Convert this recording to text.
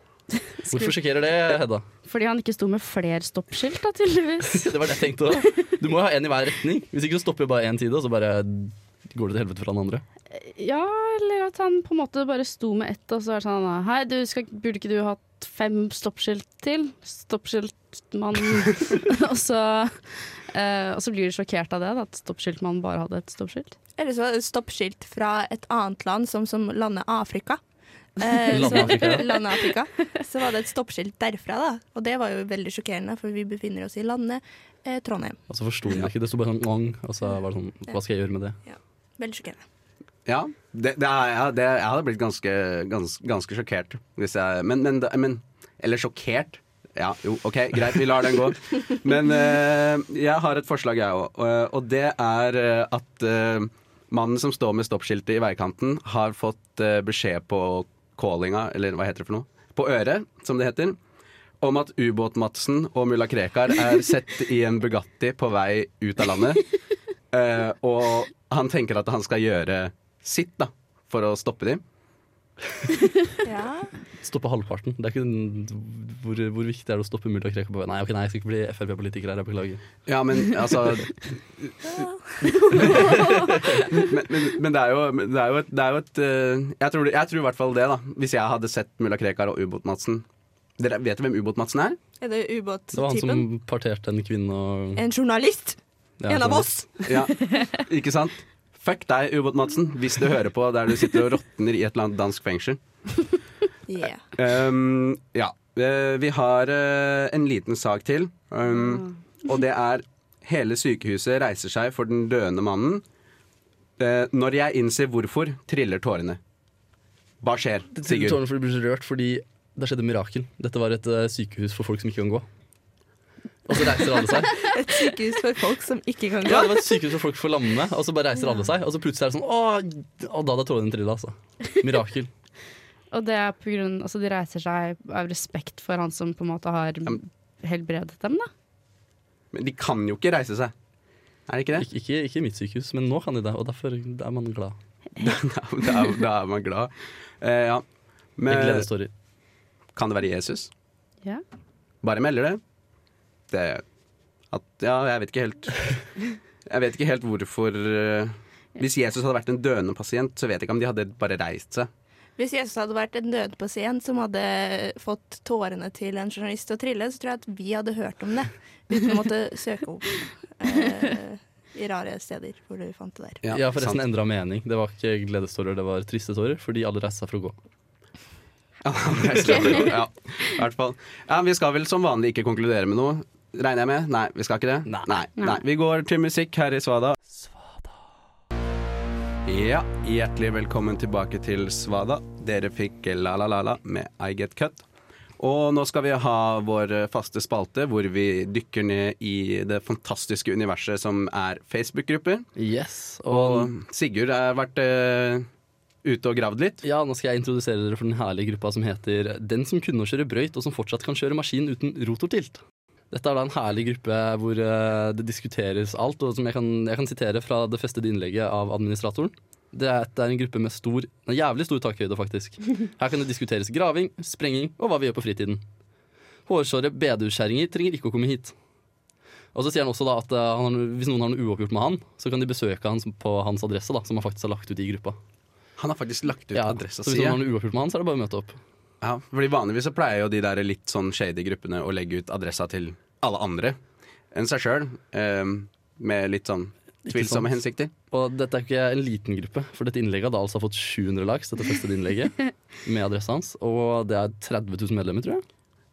Hvorfor sjokkerer det, Hedda? Fordi han ikke sto med flere stoppskilt, da, tydeligvis. Det var det jeg tenkte òg. Du må jo ha én i hver retning. Hvis ikke så stopper jo bare én side, og så bare går det til helvete for han andre. Ja, eller at han på en måte bare sto med ett, og så var det sånn Hei, du skal, burde ikke du hatt fem stoppskilt til? Stoppskiltmann. og, så, eh, og så blir de sjokkert av det, da, at stoppskiltmannen bare hadde et stoppskilt. Eller så stoppskilt fra et annet land, som, som landet Afrika. Eh, Landet så- Afrika, ja. landet Afrika. Så var det et stoppskilt derfra, da. Og det var jo veldig sjokkerende, for vi befinner oss i landet eh, Trondheim. Og så forsto han ikke. Det sto bare sånn «Ong», og så var det sånn Hva skal jeg gjøre med det? Veldig sjokkerende. ja. Det, det er, ja det, jeg hadde blitt ganske, ganske, ganske sjokkert hvis jeg men, men, men Eller sjokkert. Ja, jo, OK, greit, vi lar den gå. Men eh, jeg har et forslag, jeg òg. Og det er eh, at eh, Mannen som står med stoppskiltet i veikanten, har fått eh, beskjed på callinga, eller hva heter det for noe, på øret, som det heter, om at Ubåt-Madsen og mulla Krekar er sett i en Bugatti på vei ut av landet. Eh, og han tenker at han skal gjøre sitt da, for å stoppe dem. Ja. Stoppe halvparten. Det er ikke den- hvor, hvor viktig er det å stoppe mulla Krekar på veien? Nei, ok, nei, jeg skal ikke bli Frp-politiker her, jeg beklager. Ja, men altså men, men, men det er jo, men det er jo et, det er jo et eh, jeg, tror, det- jeg tror i hvert fall det, da. Hvis jeg hadde sett Mulla Krekar og Ubåt-Madsen. Dere vet hvem Ubåt-Madsen er? Er det Det var han ubåttypen? som parterte en kvinne og En journalist? Ja, en av sånn. oss? Ja, ikke sant? Fuck deg, Ubåt-Madsen, hvis du hører på der du sitter og råtner i et eller annet dansk fengsel. Yeah. Um, ja. Eh, Vi har eh, en liten sak til. Mm. Um, og det er Hele sykehuset reiser seg for den døende mannen. Eh, når jeg innser hvorfor, triller tårene. Hva skjer, Det triller Sigurd? tårene fordi du blir så rørt, fordi det skjedde et mirakel. Dette var et eh, sykehus for folk som ikke kan gå. Og så reiser alle seg. Et sykehus for folk som ikke kan Ja, gå. det var et sykehus for folk for lamme, og så bare reiser alle seg. Og så plutselig er det sånn Å, og da hadde tårene trilla, altså. Mirakel. Og det er på grunn Altså, de reiser seg av respekt for han som på en måte har men- helbredet dem, da. Men de kan jo ikke reise seg. Er det ikke det? Ik ikke, ikke i mitt sykehus, men nå kan de det, og derfor er man glad. Da, er- da er man glad. Eh, ja. Jeg Men gleder story. kan det være Jesus? Ja. Bare melder det. Det at, Ja, jeg vet ikke helt Jeg vet ikke helt hvorfor eh, Hvis Jesus hadde vært en døende pasient, så vet jeg ikke om de hadde bare reist seg. Hvis Jesus hadde vært en død pasient som hadde fått tårene til en journalist å trille, så tror jeg at vi hadde hørt om det. Uten å måtte søke opp eh, i rare steder hvor du fant det der. Jeg har forresten endra mening. Det var ikke gledestårer, det var triste tårer, fordi alle reiste seg for å gå. Ja, jeg slår det på. ja, i hvert fall. Ja, vi skal vel som vanlig ikke konkludere med noe, regner jeg med? Nei, vi skal ikke det? Nei. Nei. Nei. Vi går til musikk her i Svada. Ja, hjertelig velkommen tilbake til Svada. Dere fikk La La La La med I Get Cut. Og nå skal vi ha vår faste spalte hvor vi dykker ned i det fantastiske universet som er Facebook-grupper. Yes, og Og Sigurd har vært eh, ute og gravd litt. ja, nå skal jeg introdusere dere for den herlige gruppa som heter Den som kunne å kjøre brøyt, og som fortsatt kan kjøre maskin uten rotortilt. Dette er da en herlig gruppe hvor eh, det diskuteres alt, og som jeg kan, jeg kan sitere fra det festede innlegget av administratoren. Det er, det er en gruppe med stor, nei, jævlig stor takhøyde, faktisk. Her kan det diskuteres graving, sprenging og hva vi gjør på fritiden. Hårsåre bedehuskjerringer trenger ikke å komme hit. Og så sier han også da at eh, han, har- hvis noen har noe uoppgjort med han, så kan de besøke han som- på hans adresse, da, som han faktisk har lagt ut i gruppa. Han har faktisk lagt ut Ja, adressa så hvis si. noen har noe uoppgjort med han, så er det bare å møte opp. Ja, fordi vanligvis så pleier jo de der litt sånn shady gruppene å legge ut adressa til alle andre enn seg sjøl, med litt sånn tvilsomme sant. hensikter. Og dette er ikke en liten gruppe, for dette innlegget hadde altså fått 700 likes, dette festede innlegget, med adressa hans. Og det er 30 000 medlemmer, tror jeg.